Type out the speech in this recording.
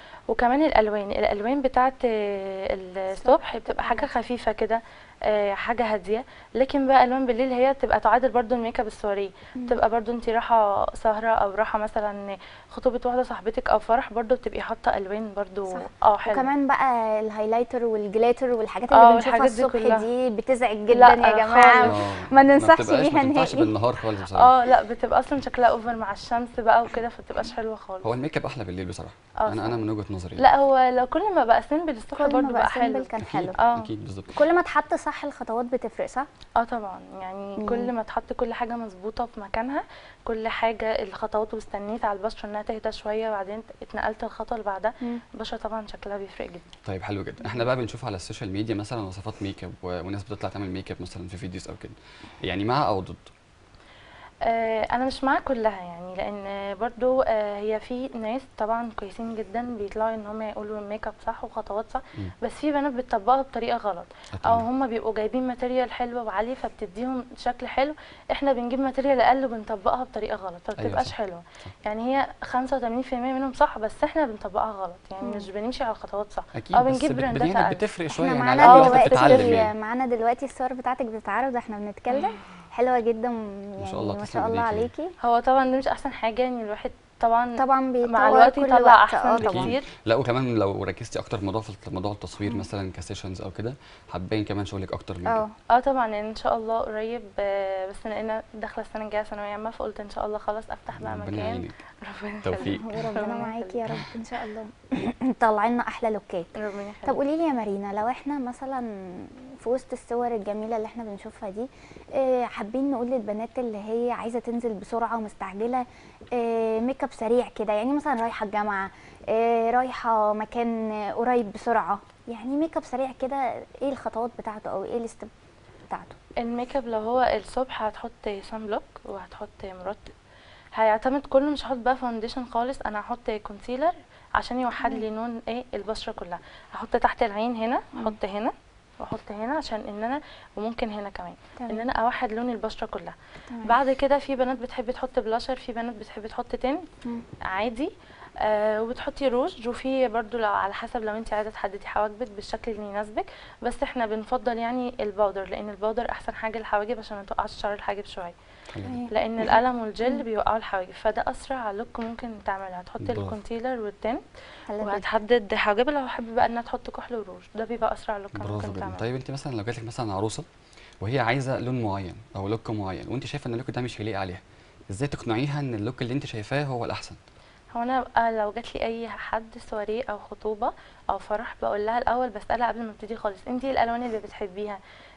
وكمان الألوان الألوان بتاعت الصبح بتبقى حاجة خفيفة كده حاجة هادية. لكن بقى ألوان بالليل هي تبقى تعادل برضو الميك اب السواريه تبقى برضو انت رايحه سهرة أو رايحه مثلا خطوبة واحدة صاحبتك أو فرح برضو بتبقي حاطة ألوان برضو. صح. آه حلو. وكمان بقى الهايلايتر والجلاتر والحاجات آه، اللي بنشوفها دي الصبح كلها. دي بتزعج جدا لا، يا جماعة. آه، ما ننصحش بيها نهائي. بالنهار خالص بصراحة. آه لا بتبقى أصلا شكلها اوفر مع الشمس بقى وكده فبتبقاش حلوة خالص. هو الميك اب أحلى بالليل بصراحة. آه، أنا صح. أنا من وجهة نظري لا هو لو كل ما بقى سيمبل الصبح كل ما برضو بقى بقى سيمبل حلو كان حلو. آه. أكيد بالظبط. كل ما اتحط صح الخطوات بتفرق صح؟ آه طبعا. يعني كل ما تحط كل حاجة مظبوطة في مكانها كل حاجة الخطوات واستنيت على البشره إنها تهدى شوية وبعدين اتنقلت الخطوة اللي بعدها. مم. البشره طبعا شكلها بيفرق جدا. طيب حلو جدا. إحنا بقى بنشوف على السوشيال ميديا مثلا وصفات ميك اب وناس بتطلع تعمل ميك اب مثلا في فيديوز أو كده. يعني مع أو ضد؟ أنا مش مع كلها يعني لأن برضو آه هي في ناس طبعا كويسين جدا بيطلعوا إن هم يقولوا الميك اب صح وخطوات صح. بس في بنات بتطبقها بطريقة غلط آه، أو. هم بيبقوا جايبين ماتيريال حلوة وعاليه فبتديهم شكل حلو إحنا بنجيب ماتيريال أقل وبنطبقها بطريقة غلط فبتبقاش صح. حلوة يعني هي 85% منهم صح بس إحنا بنطبقها غلط يعني مم. مش بنمشي على الخطوات صح أكيد أو بنجيب براندات بتفرق شوية يعني معانا دلوقتي يعني معانا دلوقتي الصور بتاعتك بتتعرض إحنا بنتكلم حلوة جدا يعني شاء الله، ما شاء الله. عليكي. هو طبعا ده مش أحسن حاجة يعني الواحد طبعا طبعا مع الوقت يطلع أحسن طبعا. بكتير. لا وكمان لو ركزتي أكتر موضوع في موضوع التصوير مثلا كسيشنز أو كده هتبين كمان شغلك أكتر من آه. آه طبعا يعني إن شاء الله قريب آه، بس لأن داخلة السنة الجاية ثانوية عامة فقلت إن شاء الله خلاص أفتح بقى ربنا مكان. يعينك. ربنا توفيق. ربنا معاكي يا. رب إن شاء الله. طلعي لنا أحلى لوكات ربنا طب يخليك. قولي لي يا مارينا لو إحنا مثلا في وسط الصور الجميلة اللي إحنا بنشوفها دي آه حابين نقول للبنات اللي هي عايزة تنزل بسرعة ومستعجلة ميك اب سريع كده يعني مثلا رايحة الجامعة آه رايحة مكان آه، قريب بسرعة يعني ميك اب سريع كده إيه الخطوات بتاعته أو إيه الستيب بتاعته؟ الميك اب لو هو الصبح هتحط سان بلوك وهتحط مرطب. هيعتمد كله مش هحط بقى فاونديشن خالص أنا هحط كونسيلر عشان يوحد لي لون إيه البشرة كلها. هحط تحت العين هنا أحط هنا. واحط هنا عشان ان أنا وممكن هنا كمان تمام. ان أنا اوحد لون البشرة كلها تمام. بعد كده في بنات بتحب تحط بلاشر في بنات بتحب تحط مم. عادي وبتحطي روج وفي برضو لو على حسب لو انت عايزة تحددي حواجبك بالشكل اللي يناسبك بس إحنا بنفضل يعني الباودر لأن الباودر أحسن حاجة للحواجب عشان ما توقعش شعر الحاجب شوية. لأن القلم والجل بيوقعوا الحواجب فده أسرع لوك ممكن تعملها هتحطي. الكونسيلر والتنت. وهتحدد حواجب لو حابه بقى إنها تحط كحل وروج ده بيبقى أسرع لوك ممكن تعمله طيب انت مثلا لو جاتلك مثلا عروسة وهي عايزة لون معين أو لوك معين وانت شايفة إن اللوك ده مش هيليق عليها إزاي تقنعيها إن اللوك اللي انت شايفاه هو الأحسن هو أنا لو جات لي أي حد سواريه أو خطوبة أو فرح بقول لها الأول بسألها قبل ما أبتدي خالص انت الألوان اللي بتحبيها؟